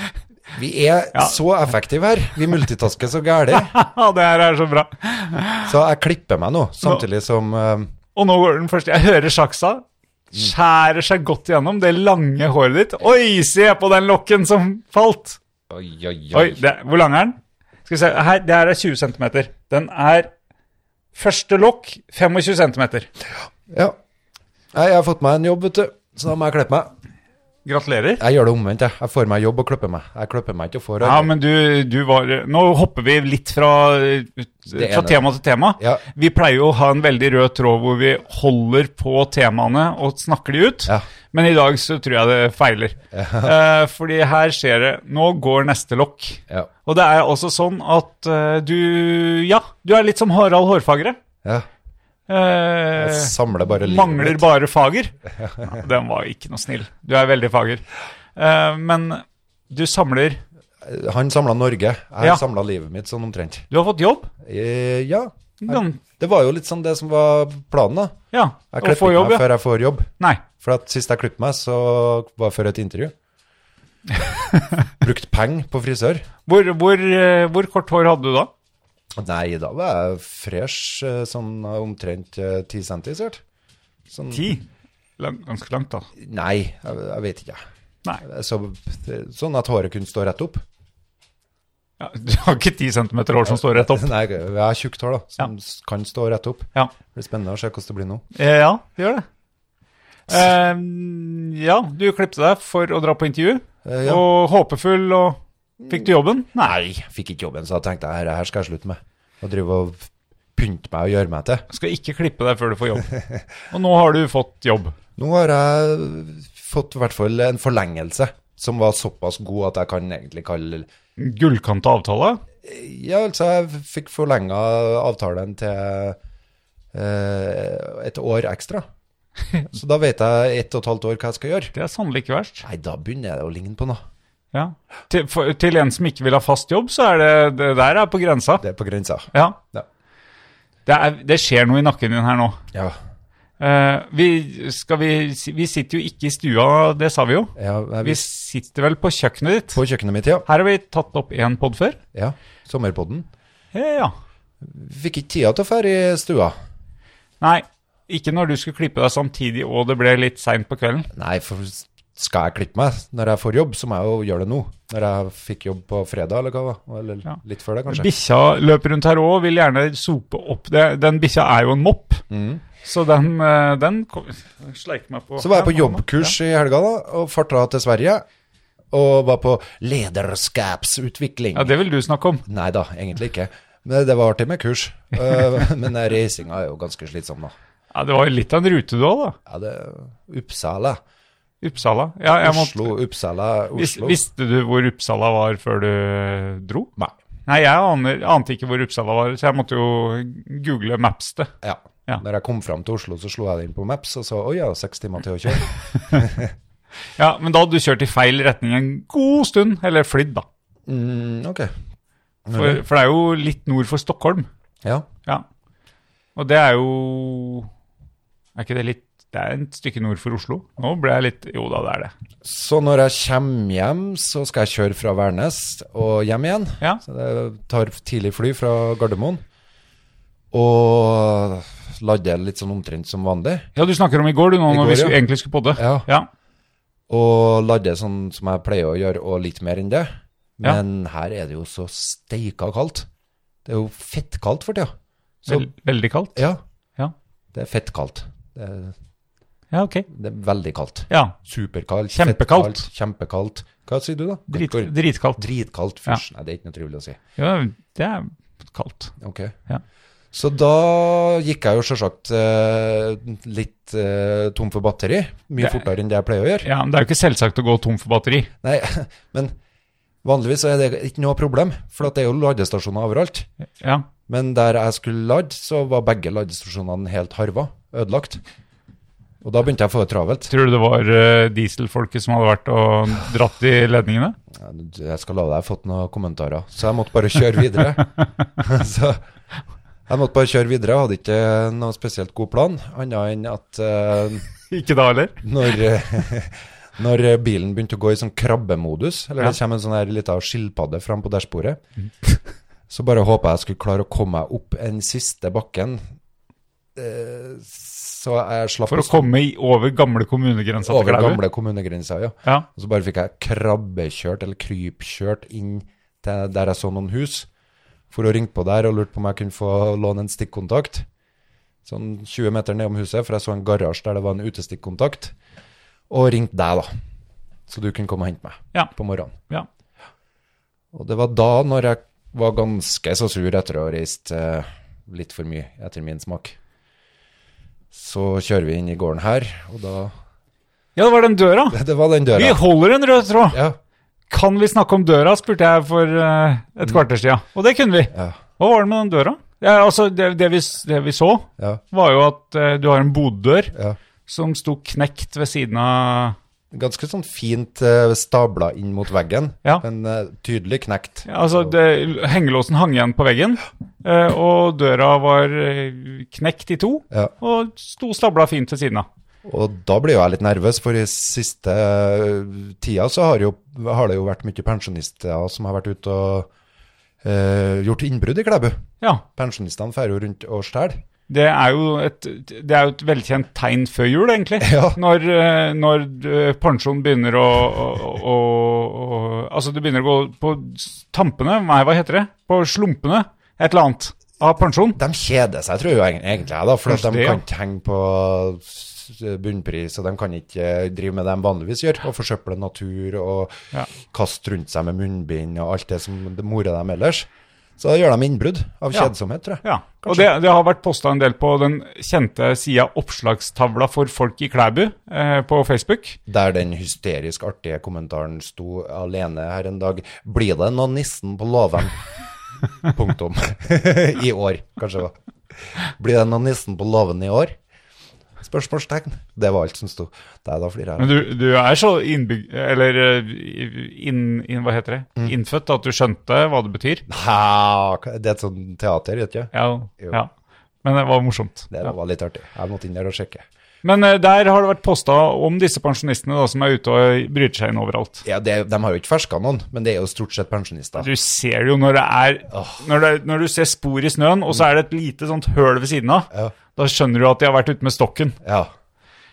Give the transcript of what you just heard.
vi er Ja. så effektive her. Vi multitasker så gæli. Haha, Det her er så bra. Så jeg klipper meg nå, samtidig som eh, Og nå går den første. Jeg hører sjaksa. Skjærer seg godt gjennom det lange håret ditt. Oi, se på den lokken som falt! Oi, oi, oi. Oi, det, Hvor lang er den? Skal vi se, her, Det her er 20 cm. Den er Første lokk 25 cm. Ja. Nei, jeg har fått meg en jobb, vet du. Så da må jeg klippe meg. Gratulerer. Jeg gjør det omvendt, jeg. Jeg får meg jobb og kløpper meg. Jeg kløpper meg ikke og får Ja, men du, du var Nå hopper vi litt fra, eh, fra ene. tema til tema. Ja. Vi pleier jo å ha en veldig rød tråd hvor vi holder på temaene og snakker de ut. Ja. Men i dag så tror jeg det feiler. Eh, fordi her skjer det Nå går neste lokk. Ja. Og det er også sånn at eh, du Ja, du er litt som Harald Hårfagre. Ja. Eh, Jeg samler bare livet Mangler mitt. bare fager. Ja, den var ikke noe snill. Du er veldig fager. Eh, men du samler Han samla Norge. Jeg Ja. samla livet mitt sånn omtrent. Du har fått jobb. Eh, ja. Gan- Det var jo litt sånn det som var planen, da. Ja, Jeg å klipper få ikke jobb, meg ja. før jeg får jobb. Nei. For at sist jeg klippet meg, så var før et intervju. Brukt penger på frisør. Hvor, hvor, eh, hvor kort hår hadde du da? Nei, da var jeg fresh, eh, sånn omtrent eh, 10 centi, sikkert. Sånn, Lang, ganske langt, da. Nei, jeg, jeg vet ikke. Nei. Så, sånn at håret kunne stå rett opp. Ja, du har ikke 10 cm hår som står rett opp? Nei, jeg har tjukt hår, da, som s- kan stå rett opp. Ja, Det blir spennende å se hvordan det blir nå. eh, ja det gjør det. Eh, ja, du klippte deg for å dra på intervju, Eh, ja. og håpefull, og fikk du jobben? Nei. Jeg fikk ikke jobben, så jeg tenkte her, her skal jeg slutte med. Og drive og pynte meg og gjøre meg til. Skal ikke klippe deg før du får jobb. Og nå har du fått jobb. Nå har jeg fått i hvert fall en forlengelse som var såpass god at jeg kan egentlig kalle Gullkanta avtale? Ja, altså, jeg fikk forlenga avtalen til eh, et år ekstra. Så da vet jeg ett og et halvt år hva jeg skal gjøre. Det er sannelig ikke verst. Nei, da begynner det å ligne på noe. Ja. Til, for, til en som ikke vil ha fast jobb, så er det, det der er på grensa. Det er på grensa. Ja. Ja. Det, er, det skjer noe i nakken din her nå. Ja, Eh, vi, skal vi, si- vi sitter jo ikke i stua, det sa vi jo. ja jeg, Vi sitter vel på kjøkkenet ditt. På kjøkkenet mitt, ja. Her har vi tatt opp én pod før. ja. Sommerpodden. Eh, ja. Fikk ikke tida til å dra i stua. Nei, ikke når du skulle klippe deg samtidig og det ble litt seint på kvelden. Nei, for skal jeg klippe meg når jeg får jobb, så må jeg jo gjøre det nå. Når jeg fikk jobb på fredag, eller hva? det var. Eller Ja. litt før det, kanskje. Bikkja løper rundt her òg og vil gjerne sope opp det. Den bikkja er jo en mopp, så den, eh, den kom- sleiker meg på Mm. Så var jeg på jobbkurs i helga da, og farta til Sverige. Og var på lederskapsutvikling. Ja, det vil du snakke om. Nei da, egentlig ikke. Men det var artig med kurs. Eh, Men reisinga er jo ganske slitsom, da. Ja, Det var jo litt av en rute du òg, da. Ja, det Uppsala. Uppsala. Ja, jeg måtte, Oslo, Uppsala, Vis, Oslo. visste du hvor Uppsala var før du eh, dro? Nei. Nei, jeg aner, ante ikke hvor Uppsala var, så jeg måtte jo google Maps det. Ja. Ja. Når jeg kom fram til Oslo, så slo jeg det inn på Maps og så Å ja, seks timer til å kjøre. Ja, Men da hadde du kjørt i feil retning en god stund, eller flydd, da. Mm, ok. For, for det er jo litt nord for Stockholm. Ja. Ja. Og det er jo Er ikke det litt Det er et stykke nord for Oslo. Nå ble jeg litt Jo da, det er det. Så når jeg kommer hjem, så skal jeg kjøre fra Værnes og hjem igjen. Ja. Så det tar tidlig fly fra Gardermoen. Og lader litt sånn omtrent som vanlig. Ja, du snakker om i går, du, nå I når går, vi skulle, ja. egentlig skulle podde. Ja. ja. Og lader sånn som jeg pleier å gjøre, og litt mer enn det. Ja. Men her er det jo så steika kaldt. Det er jo fettkaldt for tida. Så Vel- Veldig kaldt. ja, Ja. det er fettkaldt. Det, er- Ja, ok. det er veldig kaldt. Ja. Superkaldt. Kjempekaldt. fettkaldt, Kjempekaldt. Hva sier du, da? Drit, Gregor? dritkaldt. Dritkaldt. Fysj. Nei, det er ikke noe trivelig å si. Ja, det er kaldt. Ok. Ja. Så da gikk jeg jo selvsagt eh, litt eh, tom for batteri, mye Det- fortere enn det jeg pleier å gjøre. Ja, men det er jo ikke selvsagt å gå tom for batteri. Nei, men vanligvis så er det ikke noe problem, for at det er jo ladestasjoner overalt. Ja. Men der jeg skulle lade, så var begge ladestasjonene helt harva, ødelagt. Og da begynte jeg å få det travelt. Tror du det var eh, dieselfolket som hadde vært og dratt i ledningene? Jeg skal love deg, jeg har fått noen kommentarer. Så jeg måtte bare kjøre videre. så jeg måtte bare kjøre videre, jeg hadde ikke noen spesielt god plan, annet enn at eh, Ikke da heller? når, eh, når eh, bilen begynte å gå i sånn krabbemodus, eller det kommer en sånn her lita skilpadde fram på dashbordet, Mm. så bare håpa jeg skulle klare å komme meg opp den siste bakken, eh, så jeg slapp For å stå komme i, over gamle kommunegrensa til over Klæbu? gamle kommunegrensa, ja. Ja. Og så bare fikk jeg krabbekjørt, eller krypkjørt, inn til der jeg så noen hus, for å ringe på der og lurte på om jeg kunne få låne en stikkontakt. Sånn 20 meter nedom huset, for jeg så en garasje der det var en utestikkontakt. Og ringte deg, da. Så du kunne komme og hente meg Ja. på morgenen. Ja. Og det var da, når jeg var ganske så sur etter å ha reist eh, litt for mye, etter min smak, så kjører vi inn i gården her, og da ja, det var den døra. Det var den Vi døra. holder en rød tråd. Ja. Kan vi snakke om døra, spurte jeg for eh, et kvarter siden. Og det kunne vi. Ja. Hva var det med den døra? Ja, altså, det, det, vi, s- det vi så, Ja. var jo at eh, du har en boddør ja. som sto knekt ved siden av Ganske sånn fint eh, stabla inn mot veggen, Ja. men eh, tydelig knekt. ja, Altså, det, hengelåsen hang igjen på veggen, eh, og døra var eh, knekt i to, Ja. og sto stabla fint ved siden av. Og da blir jo jeg litt nervøs, for i siste eh, tida så har, jo, har det jo vært mye pensjonister som har vært ute og eh, gjort innbrudd i Klæbu. Ja, Pensjonistene drar jo rundt og stjeler. det er, jo et, det er jo et velkjent tegn før jul, egentlig. Ja. Når, eh, når eh, pensjonen begynner å, å, å, å Altså, det begynner å gå på s- tampene, nei, hva heter det? På slumpene, et eller annet, av pensjon. De kjeder seg, tror jeg egen- egentlig, jeg da, for at Kanskje de det, ja. kan ikke henge på s- bunnpris, og de kan ikke eh, drive med det de vanligvis gjør, og forsøple natur og Ja. kaste rundt seg med munnbind og alt det som det morer dem ellers. Så da gjør de innbrudd av Ja. kjedsomhet, tror jeg. Ja, og det, det har vært posta en del på den kjente sida Oppslagstavla for folk i Klæbu eh, på Facebook. Der den hysterisk artige kommentaren sto alene her en dag. Blir det noen nissen på låven? Punktum. I år, kanskje. det var. Blir det noen nissen på låven i år? Spørsmålstegn. Det var alt som sto. Nei, da flirer jeg. Men du, du er så innbygg... Eller eh, inn, inn, hva heter det? Mm. innfødt at du skjønte hva det betyr. Ha, det er et sånt teater, vet du. Ja, Jo. ja. Men det var morsomt. Det Ja. var litt artig. Jeg måtte inn der og sjekke. Men eh, der har det vært posta om disse pensjonistene da, som er ute og bryter seg inn overalt. Ja, det, de har jo ikke ferska noen, men det er jo stort sett pensjonister. Du ser jo når det er når, det, når du ser spor i snøen, og så er det et lite sånt høl ved siden av, Ja. da skjønner du at de har vært ute med stokken. Ja.